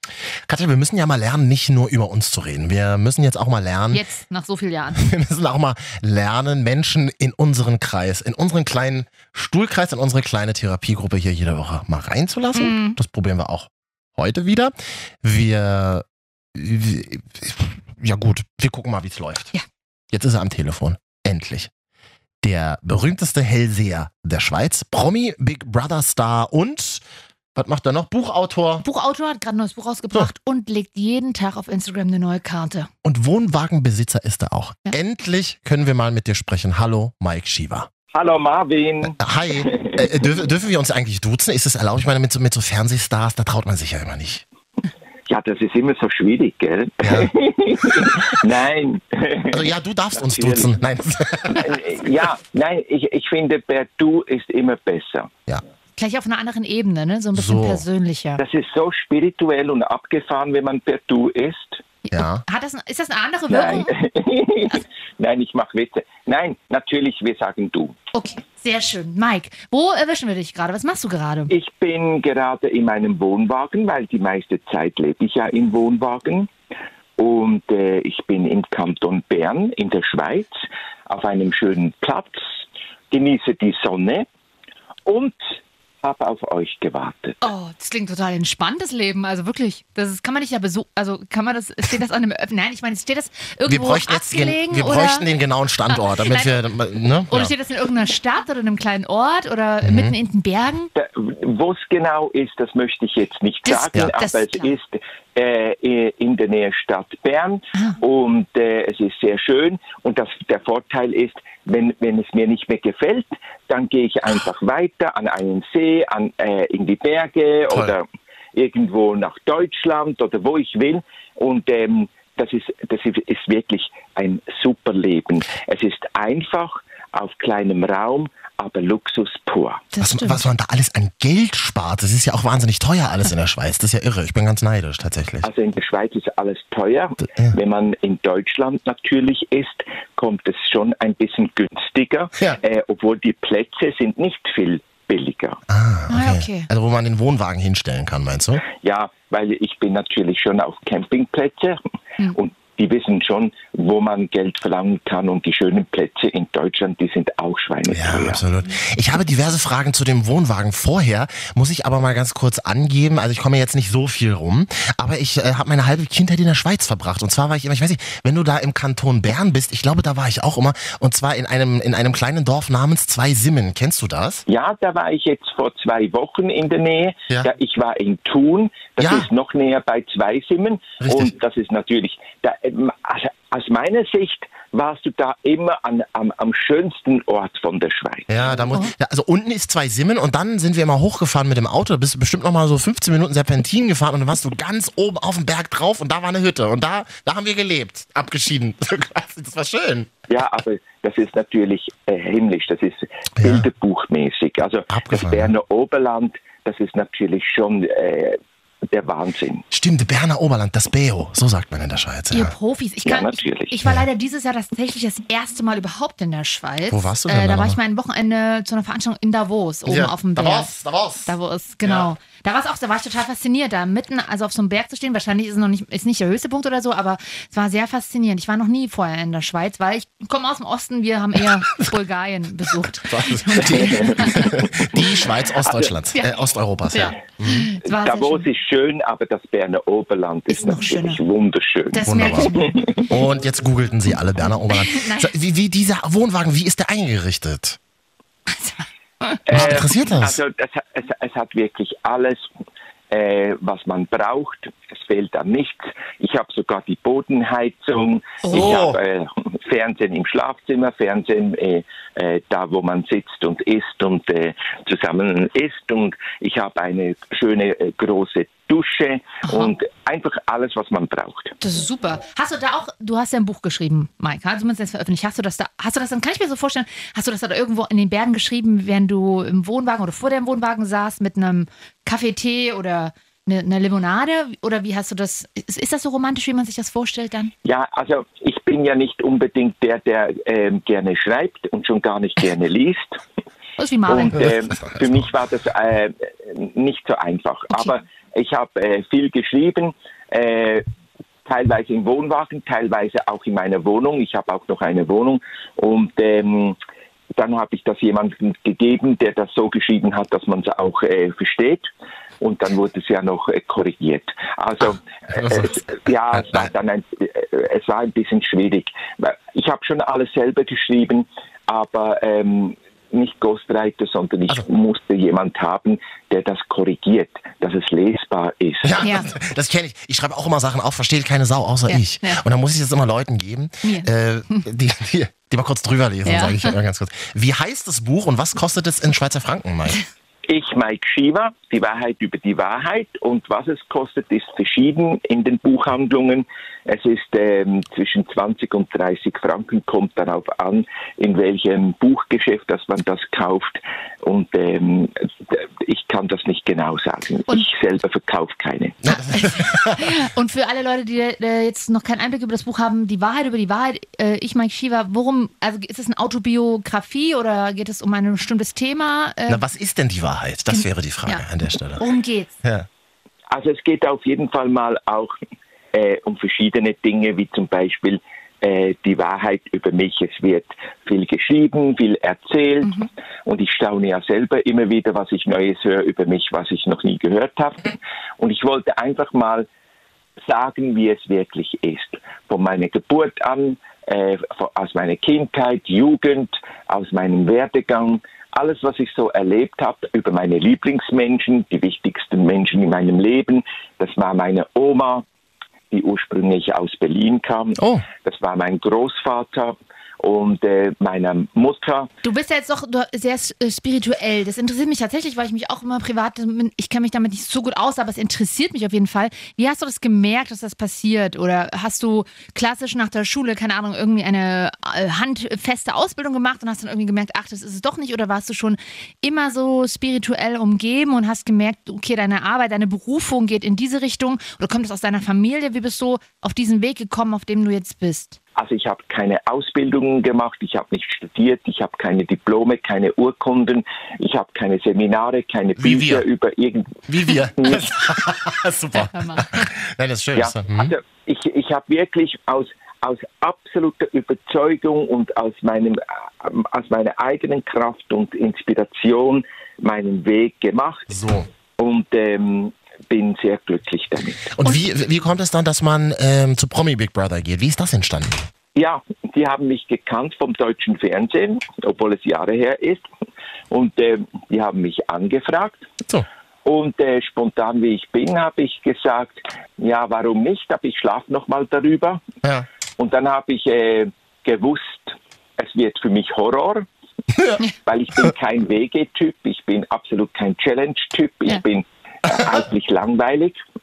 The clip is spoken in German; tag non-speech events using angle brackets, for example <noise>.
Katja, wir müssen ja mal lernen, nicht nur über uns zu reden. Wir müssen jetzt auch mal Hm. lernen. Jetzt, nach so vielen Jahren. <laughs> Wir müssen auch mal lernen, Menschen in unseren Kreis, in unseren kleinen Stuhlkreis, in unsere kleine Therapiegruppe hier jede Woche mal reinzulassen. Hm. Das probieren wir auch heute wieder. Wir, wir- ja gut, wir gucken mal, wie es läuft. Jetzt ist er am Telefon. Endlich. Der berühmteste Hellseher der Schweiz, Promi, Big Brother Star und, was macht er noch? Buchautor. Buchautor hat gerade ein neues Buch rausgebracht und legt jeden Tag auf Instagram eine neue Karte. Und Wohnwagenbesitzer ist er auch. Endlich können wir mal mit dir sprechen. Hallo, Mike Shiva. Hallo Marvin. Hi. Äh, dürf, dürfen wir uns eigentlich duzen? Ist das erlaubt? Ich meine, mit so, mit so Fernsehstars, da traut man sich ja immer nicht. Ja, das ist immer so schwierig, gell? <laughs> nein. Also ja, du darfst uns duzen. Nein. <laughs> ja, nein, ich, ich finde, per Du ist immer besser. Ja. Gleich auf einer anderen Ebene, ne? So ein bisschen So. persönlicher. Das ist so spirituell und abgefahren, wenn man per Du ist. Ja. Hat das, ist das eine andere Nein, Wirkung? <laughs> nein ich mache Witze. Nein, natürlich, wir sagen Du. Okay, sehr schön. Mike, wo erwischen wir dich gerade? Was machst du gerade? Ich bin gerade in meinem Wohnwagen, weil die meiste Zeit lebe ich ja im Wohnwagen. Und äh, ich bin im Kanton Bern in der Schweiz auf einem schönen Platz, genieße die Sonne und habe auf euch gewartet. Oh, das klingt total entspanntes Leben. Also wirklich, das ist, kann man nicht ja besuchen. Also kann man das, steht das an einem Öffnen? Nein, ich meine, steht das Wir irgendwo bräuchten, jetzt abgelegen? den, wir oder, bräuchten den genauen Standort, damit wir. Ne? oder Ja. Mhm. steht das in irgendeiner Stadt oder in einem kleinen Ort oder mitten in den Bergen? Da- Wo es genau ist, das möchte ich jetzt nicht Das- sagen, ja, das- aber es ist äh, in der Nähe Stadt Bern und äh, es ist sehr schön. Und das, der Vorteil ist, wenn, wenn es mir nicht mehr gefällt, dann gehe ich einfach weiter an einen See, an, äh, in die Berge oder irgendwo nach Deutschland oder wo ich will. Und ähm, das, ist, das ist, ist wirklich ein super Leben. Es ist einfach auf kleinem Raum, aber Luxus pur. Was, was man da alles an Geld spart. Das ist ja auch wahnsinnig teuer alles in der Schweiz. Das ist ja irre. Ich bin ganz neidisch Ah, tatsächlich. Also in der Schweiz ist alles teuer. Wenn man in Deutschland natürlich ist, kommt es schon ein bisschen günstiger, äh, obwohl die Plätze sind nicht viel billiger. Ah, okay. Also wo man den Wohnwagen hinstellen kann, meinst du? Ja, weil ich bin natürlich schon auf Campingplätze und die wissen schon, wo man Geld verlangen kann und die schönen Plätze in Deutschland, die sind auch schweineteuer. Absolut. Ich habe diverse Fragen zu dem Wohnwagen vorher, muss ich aber mal ganz kurz angeben. Also ich komme jetzt nicht so viel rum, aber ich äh, habe meine halbe Kindheit in der Schweiz verbracht. Und zwar war ich immer, ich weiß nicht, wenn du da im Kanton Bern bist, ich glaube, da war ich auch immer. Und zwar in einem, in einem kleinen Dorf namens Zweisimmen. Kennst du das? Ja, da war ich jetzt vor zwei Wochen in der Nähe. Da, ich war in Thun. Das ist noch näher bei Zweisimmen. Und das ist natürlich, da, ähm, also aus meiner Sicht warst du da immer an, am, am schönsten Ort von der Schweiz. Ja, da muss, Oh. ja, also unten ist zwei Simmen und dann sind wir immer hochgefahren mit dem Auto. Da bist du bestimmt noch mal so 15 Minuten Serpentin gefahren und dann warst du ganz oben auf dem Berg drauf und da war eine Hütte und da, da haben wir gelebt, abgeschieden. <laughs> So quasi. Das war schön. Ja, aber das ist natürlich äh, himmlisch. Das ist bilderbuchmäßig. Also das Berner Oberland, das ist natürlich schon äh, der Wahnsinn. Stimmt, Berner Oberland, das Beo, so sagt man in der Schweiz. Ihr Ja. Profis. Ich, Ja, kann, ich, natürlich. ich war leider dieses Jahr das, tatsächlich das erste Mal überhaupt in der Schweiz. Wo warst du denn äh, da Da war ich noch? mal ein Wochenende zu einer Veranstaltung in Davos, oben Ja, auf dem Berg. Davos, Davos. Davos, genau. Ja. Da war es auch, da war ich total fasziniert, da mitten, also auf so einem Berg zu stehen. Wahrscheinlich ist es noch nicht, ist nicht der höchste Punkt oder so, aber es war sehr faszinierend. Ich war noch nie vorher in der Schweiz, weil ich komme aus dem Osten, wir <laughs> haben eher Bulgarien besucht. Die, <laughs> die Schweiz Ostdeutschlands, Ja. äh, Osteuropas. Ja. Ja. Es war sehr Davos ist schön, aber das Berner Oberland ist, natürlich wunderschön. Das merke ich Wunderbar. Und jetzt googelten sie alle Berner <laughs> Oberland. So, wie, wie dieser Wohnwagen, wie ist der eingerichtet? Also- Mich Äh, interessiert das. Also es, hat- es, es hat wirklich alles, äh, was man braucht. Es fehlt an nichts. Ich habe sogar die Bodenheizung. Ich habe äh, Fernsehen im Schlafzimmer, Fernsehen äh, äh, da, wo man sitzt und isst und äh, zusammen isst. Und ich habe eine schöne äh, große Dusche und einfach alles, was man braucht. Das ist super. Hast du da auch, du hast ja ein Buch geschrieben, Mike, also zumindest jetzt veröffentlicht. Hast du das da, hast du das dann, kann ich mir so vorstellen, hast du das da irgendwo in den Bergen geschrieben, während du im Wohnwagen oder vor deinem Wohnwagen saßt mit einem Kaffee, Tee oder eine, einer Limonade? Oder wie hast du das, ist, ist das so romantisch, wie man sich das vorstellt dann? Ja, also ich bin ja nicht unbedingt der, der ähm, gerne schreibt und schon gar nicht gerne liest. Oh. Das ist wie Marvin. Und ähm, für mich war das äh, nicht so einfach. Aber Ich habe äh, viel geschrieben, äh, teilweise im Wohnwagen, teilweise auch in meiner Wohnung. Ich habe auch noch eine Wohnung. Und ähm, dann habe ich das jemandem gegeben, der das so geschrieben hat, dass man es auch äh, versteht. Und dann wurde es ja noch äh, korrigiert. Also äh, es, ja, es war dann ein, äh, es war ein bisschen schwierig. Ich habe schon alles selber geschrieben, aber ähm, nicht Ghostwriter, sondern ich musste jemand haben, der das korrigiert, dass es lesbar ist. Ja, das, das kenne ich. Ich schreibe auch immer Sachen auf, versteht keine Sau außer Ja, ich. ja. Und dann muss ich es jetzt immer Leuten geben, äh, die, die, die mal kurz drüber lesen, Ja. sage ich mal ganz kurz. Wie heißt das Buch und was kostet es in Schweizer Franken, Mike? Ich, Mike Schieber, die Wahrheit über die Wahrheit und was es kostet, ist verschieden in den Buchhandlungen. Es ist ähm, zwischen 20 und 30 Franken, kommt darauf an, in welchem Buchgeschäft, dass man das kauft. Und ähm, ich kann das nicht genau sagen. ich selber verkaufe keine. <laughs> Und für alle Leute, die äh, jetzt noch keinen Einblick über das Buch haben, die Wahrheit über die Wahrheit, äh, ich Mike Shiva, worum, also ist es eine Autobiografie oder geht es um ein bestimmtes Thema? Äh, Na, was ist denn die Wahrheit? Das wäre die Frage Ja. an der Stelle. Worum geht's? Ja. Also es geht auf jeden Fall mal auch äh, um verschiedene Dinge, wie zum Beispiel äh, die Wahrheit über mich. Es wird viel geschrieben, viel erzählt und ich staune ja selber immer wieder, was ich Neues höre über mich, was ich noch nie gehört habe. Und ich wollte einfach mal sagen, wie es wirklich ist. Von meiner Geburt an, äh, von- aus meiner Kindheit, Jugend, aus meinem Werdegang, alles, was ich so erlebt habe, über meine Lieblingsmenschen, die wichtigsten Menschen in meinem Leben. Das war meine Oma, die ursprünglich aus Berlin kam. Das war mein Großvater und äh, meine Mutter. Du bist ja jetzt doch do- sehr äh, spirituell. Das interessiert mich tatsächlich, weil ich mich auch immer privat, ich kenne mich damit nicht so gut aus, aber es interessiert mich auf jeden Fall. Wie hast du das gemerkt, dass das passiert? Oder hast du klassisch nach der Schule, keine Ahnung, irgendwie eine äh, handfeste Ausbildung gemacht und hast dann irgendwie gemerkt, ach, das ist es doch nicht? Oder warst du schon immer so spirituell umgeben und hast gemerkt, okay, deine Arbeit, deine Berufung geht in diese Richtung? Oder kommt das aus deiner Familie? Wie bist du auf diesen Weg gekommen, auf dem du jetzt bist? Also ich habe keine Ausbildungen gemacht, ich habe nicht studiert, ich habe keine Diplome, keine Urkunden, ich habe keine Seminare, keine Wie Bücher wir. über irgend. Wie <laughs> wir. Super. Nein, das ist schön. Ja, Das ist- mhm. also ich, ich habe wirklich aus, aus absoluter Überzeugung und aus, meinem, ähm, aus meiner eigenen Kraft und Inspiration meinen Weg gemacht. So. Und ähm, bin sehr glücklich damit. Und wie, wie kommt es dann, dass man ähm, zu Promi Big Brother geht? Wie ist das entstanden? Ja, die haben mich gekannt vom deutschen Fernsehen, obwohl es Jahre her ist. Und ähm, die haben mich angefragt. Und äh, spontan wie ich bin, habe ich gesagt, ja, warum nicht? Aber ich schlafe noch mal darüber. Und dann habe ich äh, gewusst, es wird für mich <laughs> Horror, weil ich bin kein WG-Typ, ich bin absolut kein Challenge-Typ, ich bin äh, eigentlich langweilig.